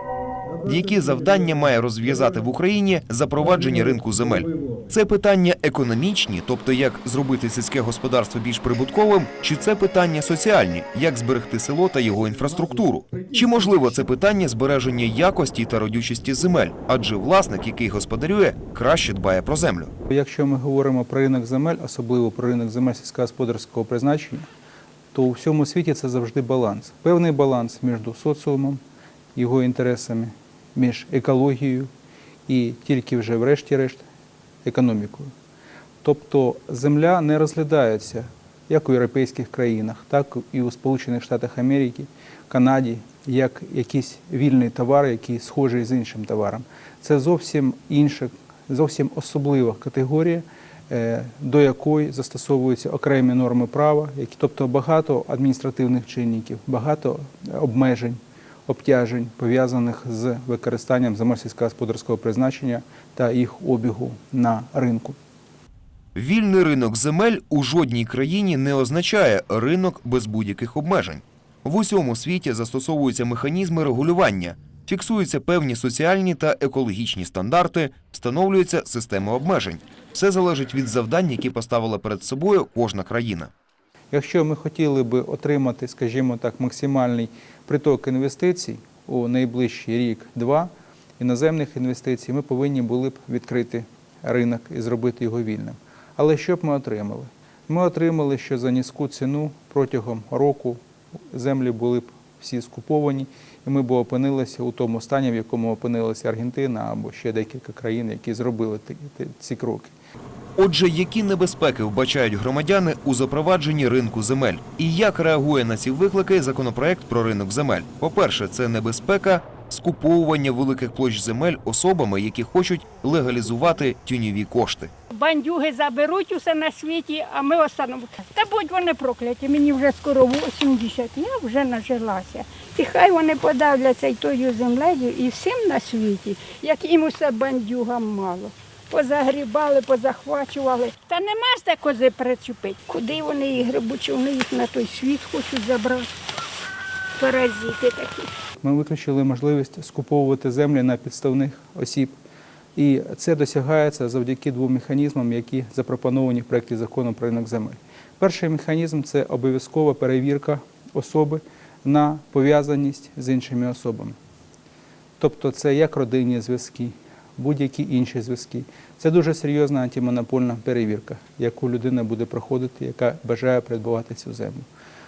Які завдання має розв'язати в Україні запровадження ринку земель? Це питання економічні, тобто як зробити сільське господарство більш прибутковим, чи це питання соціальні, як зберегти село та його інфраструктуру? Чи можливо це питання збереження якості та родючості земель, адже власник, який господарює, краще дбає про землю? Якщо ми говоримо про ринок земель, особливо про ринок земель сільськогосподарського призначення, то у всьому світі це завжди баланс. Певний баланс між соціумом, його інтересами, між екологією і тільки вже врешті-решт економікою. Тобто земля не розглядається як у європейських країнах, так і у Сполучених Штатах Америки, Канаді, як якийсь вільний товар, який схожий з іншим товаром. Це зовсім інша, зовсім особлива категорія, е, до якої застосовуються окремі норми права, тобто багато адміністративних чинників, багато обмежень, обтяжень, пов'язаних з використанням земель сільськогосподарського призначення та їх обігу на ринку. Вільний ринок земель у жодній країні не означає ринок без будь-яких обмежень. В усьому світі застосовуються механізми регулювання, фіксуються певні соціальні та екологічні стандарти, встановлюється система обмежень. Все залежить від завдань, які поставила перед собою кожна країна. Якщо ми хотіли би отримати, скажімо так, максимальний приток інвестицій у найближчий рік-два іноземних інвестицій, ми повинні були б відкрити ринок і зробити його вільним. Але що б ми отримали? Ми отримали, що за низьку ціну протягом року землі були б всі скуповані, і ми б опинилися у тому стані, в якому опинилася Аргентина або ще декілька країн, які зробили ці кроки. Отже, які небезпеки вбачають громадяни у запровадженні ринку земель? І як реагує на ці виклики законопроект про ринок земель? По-перше, це небезпека скуповування великих площ земель особами, які хочуть легалізувати тіньові кошти. Бандюги заберуть усе на світі, а ми останемо. Та будь вони прокляті, мені вже скоро 80, я вже нажилася. І хай вони подавляться і тою землею, і всім на світі, як їм усе бандюгам мало. Позагрібали, позахвачували. Та нема ж де кози причепити. Куди вони їх грибуть, чи вони їх на той світ хочуть забрати. Паразити такі. Ми виключили можливість скуповувати землі на підставних осіб. І це досягається завдяки двом механізмам, які запропоновані в проєкті закону про ринок земель. Перший механізм це обов'язкова перевірка особи на пов'язаність з іншими особами. Тобто це як родинні зв'язки, будь-які інші зв'язки. Це дуже серйозна антимонопольна перевірка, яку людина буде проходити, яка бажає придбувати цю землю.